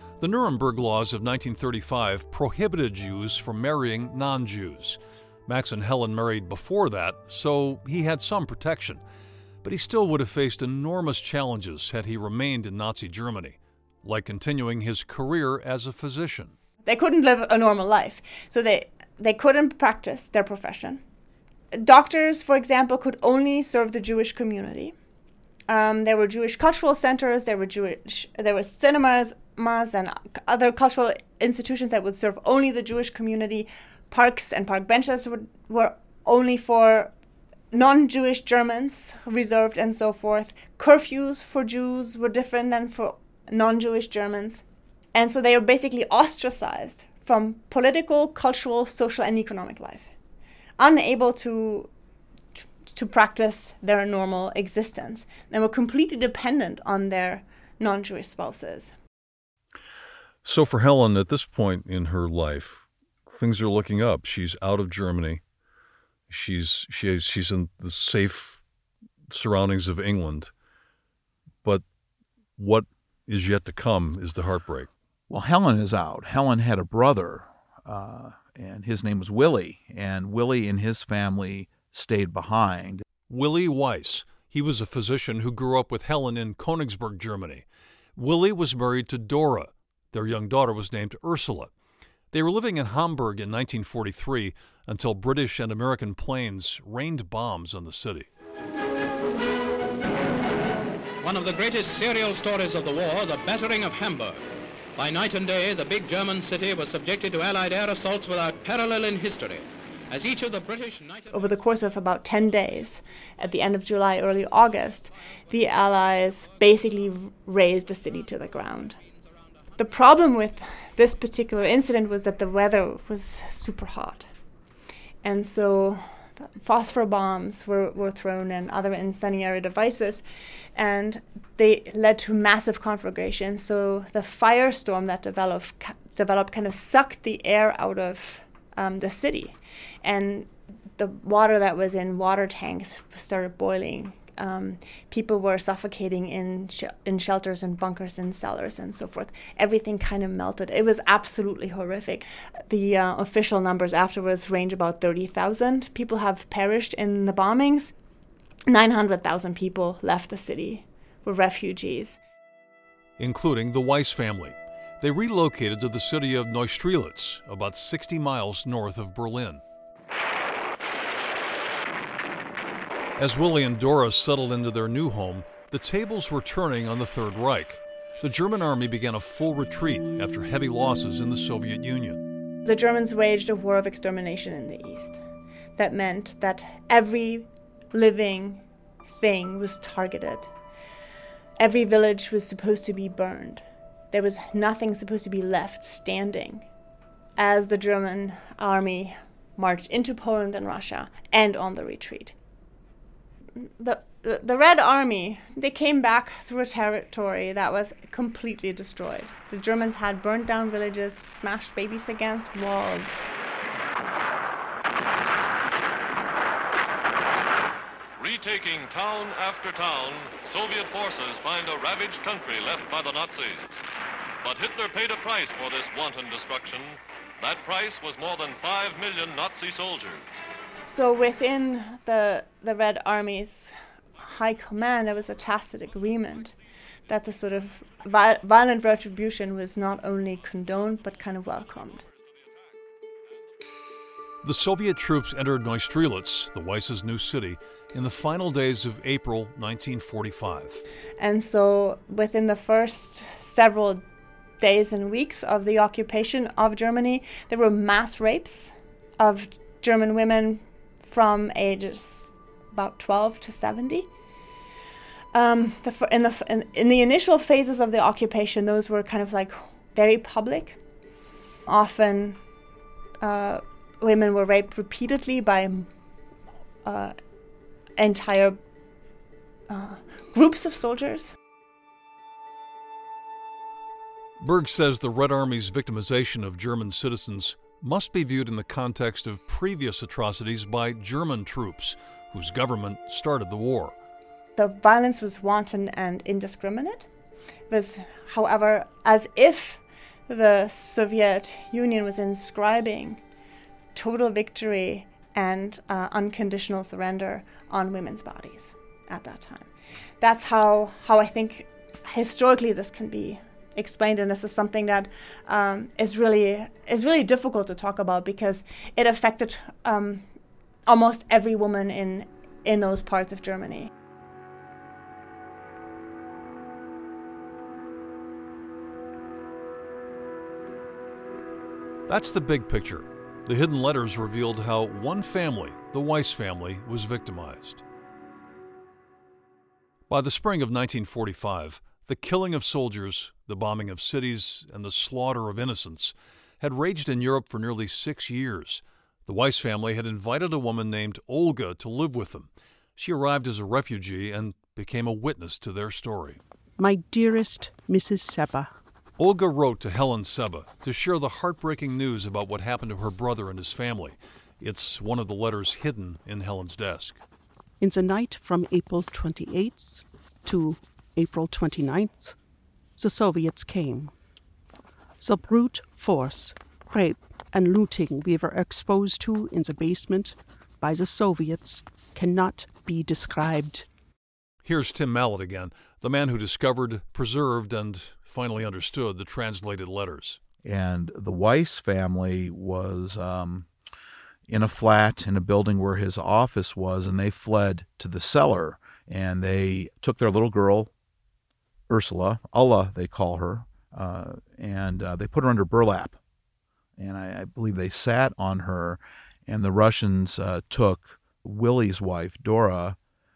the Nuremberg laws of 1935 prohibited Jews from marrying non Jews. Max and Helen married before that, so he had some protection. But he still would have faced enormous challenges had he remained in Nazi Germany, like continuing his career as a physician. They couldn't live a normal life, so they, they couldn't practice their profession. Doctors, for example, could only serve the Jewish community. Um, there were Jewish cultural centers, there were Jewish, there were cinemas, and other cultural institutions that would serve only the Jewish community. Parks and park benches were, were only for non Jewish Germans, reserved and so forth. Curfews for Jews were different than for non Jewish Germans. And so they were basically ostracized from political, cultural, social, and economic life, unable to to practice their normal existence and were completely dependent on their non Jewish spouses. So, for Helen, at this point in her life, things are looking up. She's out of Germany. She's she, she's in the safe surroundings of England. But what is yet to come is the heartbreak. Well, Helen is out. Helen had a brother, uh, and his name was Willie. And Willie and his family stayed behind. Willie Weiss. He was a physician who grew up with Helen in Königsberg, Germany. Willie was married to Dora. Their young daughter was named Ursula. They were living in Hamburg in 1943 until British and American planes rained bombs on the city. One of the greatest serial stories of the war, the battering of Hamburg. By night and day, the big German city was subjected to Allied air assaults without parallel in history. As each of the British over the course of about 10 days, at the end of July, early August, the Allies basically razed the city to the ground. The problem with this particular incident was that the weather was super hot. And so phosphor bombs were, were thrown and other incendiary devices, and they led to massive conflagrations. So the firestorm that developed, developed kind of sucked the air out of um, the city, and the water that was in water tanks started boiling. Um, people were suffocating in sh- in shelters and bunkers and cellars and so forth. Everything kind of melted. It was absolutely horrific. The uh, official numbers afterwards range about thirty thousand people have perished in the bombings. Nine hundred thousand people left the city, were refugees, including the Weiss family. They relocated to the city of Neustrelitz, about 60 miles north of Berlin. As Willie and Dora settled into their new home, the tables were turning on the Third Reich. The German army began a full retreat after heavy losses in the Soviet Union. The Germans waged a war of extermination in the East. That meant that every living thing was targeted. Every village was supposed to be burned there was nothing supposed to be left standing as the German army marched into Poland and Russia and on the retreat. The, the, Red Army, they came back through a territory that was completely destroyed. The Germans had burnt down villages, smashed babies against walls. Retaking town after town, Soviet forces find a ravaged country left by the Nazis. But Hitler paid a price for this wanton destruction. That price was more than 5 million Nazi soldiers. So within the, the Red Army's high command, there was a tacit agreement that the sort of vi- violent retribution was not only condoned but kind of welcomed. The Soviet troops entered Neustrelitz, the Weiss's new city, in the final days of April 1945. And so, within the first several days and weeks of the occupation of Germany, there were mass rapes of German women from ages about 12 to 70. Um, the, in, the, in, in the initial phases of the occupation, those were kind of like very public. Often, uh, women were raped repeatedly by uh, entire uh, groups of soldiers. Berg says the Red Army's victimization of German citizens must be viewed in the context of previous atrocities by German troops, whose government started the war. The violence was wanton and indiscriminate. It was, however, as if the Soviet Union was inscribing total victory and uh, unconditional surrender on women's bodies at that time. That's how, how I think historically this can be explained, and this is something that um, is really is really difficult to talk about because it affected um, almost every woman in in those parts of Germany. That's the big picture. The hidden letters revealed how one family, the Weiss family, was victimized. By the spring of 1945, the killing of soldiers, the bombing of cities, and the slaughter of innocents had raged in Europe for nearly six years. The Weiss family had invited a woman named Olga to live with them. She arrived as a refugee and became a witness to their story. My dearest Mrs. Seba, Olga wrote to Helen Seba to share the heartbreaking news about what happened to her brother and his family. It's one of the letters hidden in Helen's desk. In the night from April 28th to April 29th, the Soviets came. The brute force, rape, and looting we were exposed to in the basement by the Soviets cannot be described. Here's Tim Mallett again, the man who discovered, preserved, and finally understood the translated letters. And the Weiss family was um, in a flat in a building where his office was, and they fled to the cellar. And they took their little girl, Ursula, Ulla, they call her, uh, and uh, they put her under burlap. And I, I, believe they sat on her, and the Russians uh, took Willie's wife, Dora,